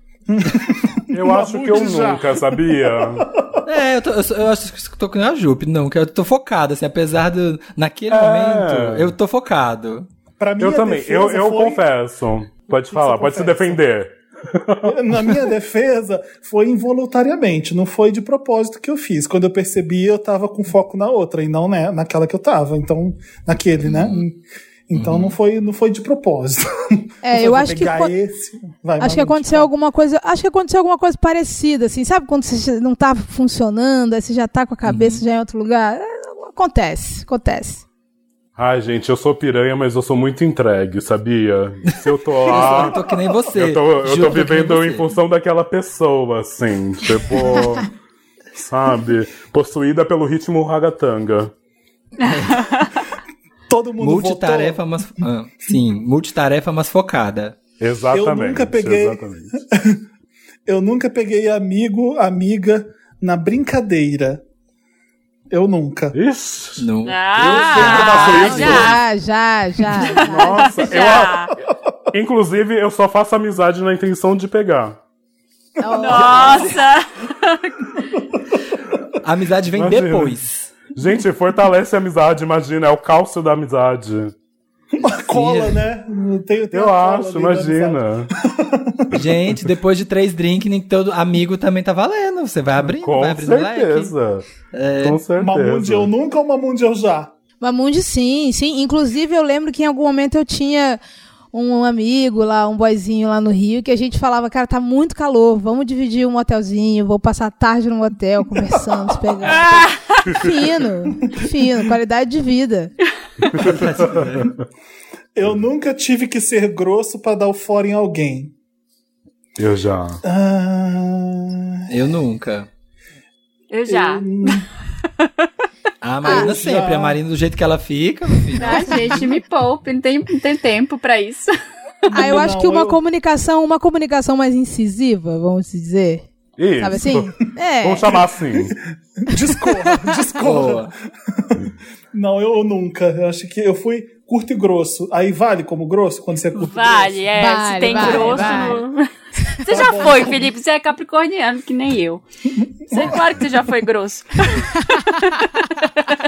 Eu acho que eu já. nunca, sabia? É, eu, tô, eu, eu acho que eu tô com a Jupe, não, que eu tô focado, assim, apesar de, naquele É. momento, eu tô focado. Pra minha Eu também, defesa eu, eu foi- confesso. Pode falar, pode se confessa? defender. Na minha defesa, foi involuntariamente, não foi de propósito que eu fiz. Quando eu percebi, eu tava com foco na outra e não né, naquela que eu tava. Então, naquele, né? Então não foi, não foi de propósito. É, eu acho que esse. Vai, Acho que aconteceu fala. alguma coisa. Acho que aconteceu alguma coisa parecida, assim. Sabe quando você não tá funcionando, aí você já tá com a cabeça já em outro lugar? É, acontece, acontece. Ai, gente, eu sou piranha, mas eu sou muito entregue, sabia? Se eu tô Eu lá. tô que nem você. Eu tô, eu tô vivendo em função daquela pessoa, assim. Tipo. sabe? Possuída pelo ritmo ragatanga. Todo mundo Multitarefa, votou. mas. ah, sim, multitarefa, mas focada. Exatamente. Eu nunca peguei- Exatamente. Eu nunca peguei amigo, amiga na brincadeira. Eu nunca. Ixi. Não. Ah, isso. já. Já, já, já. já. Nossa, eu. Já. Inclusive, eu só faço amizade na intenção de pegar. Nossa! A amizade vem Imagina. depois. Gente, fortalece a amizade, imagina, é o cálcio da amizade. Uma cola, né? Tem, tem Eu uma acho, amizade. imagina. Gente, depois de três drinks, nem todo amigo também tá valendo. Você vai abrindo, Com vai abrindo certeza. Com certeza. Mamundi eu nunca ou Mamundi eu já? Mamundi, sim, sim. Inclusive, eu lembro que em algum momento eu tinha um amigo lá, um boyzinho lá no Rio, que a gente falava, cara, tá muito calor, vamos dividir um motelzinho, vou passar a tarde no motel, conversando, se pegando. fino, fino, qualidade de vida. Eu nunca tive que ser grosso pra dar o fora em alguém. Eu já. Ah, Eu nunca. Eu já. A Marina Eu sempre. já. A Marina, do jeito que ela fica. Ah, gente, me poupe, não tem, não tem tempo pra isso. Ah, eu acho Não, que uma eu- comunicação, uma comunicação mais incisiva, vamos dizer. Isso. Sabe assim? É. Vamos chamar assim. discorra, discorra. Boa. Não, eu, eu nunca. Eu acho que eu fui curto e grosso. Aí vale como grosso quando você é curto Vale, e é. Vale, se tem vale, grosso. vale. no- Você já foi, Felipe. Você é capricorniano, que nem eu. Você, claro que você já foi grosso. grosso?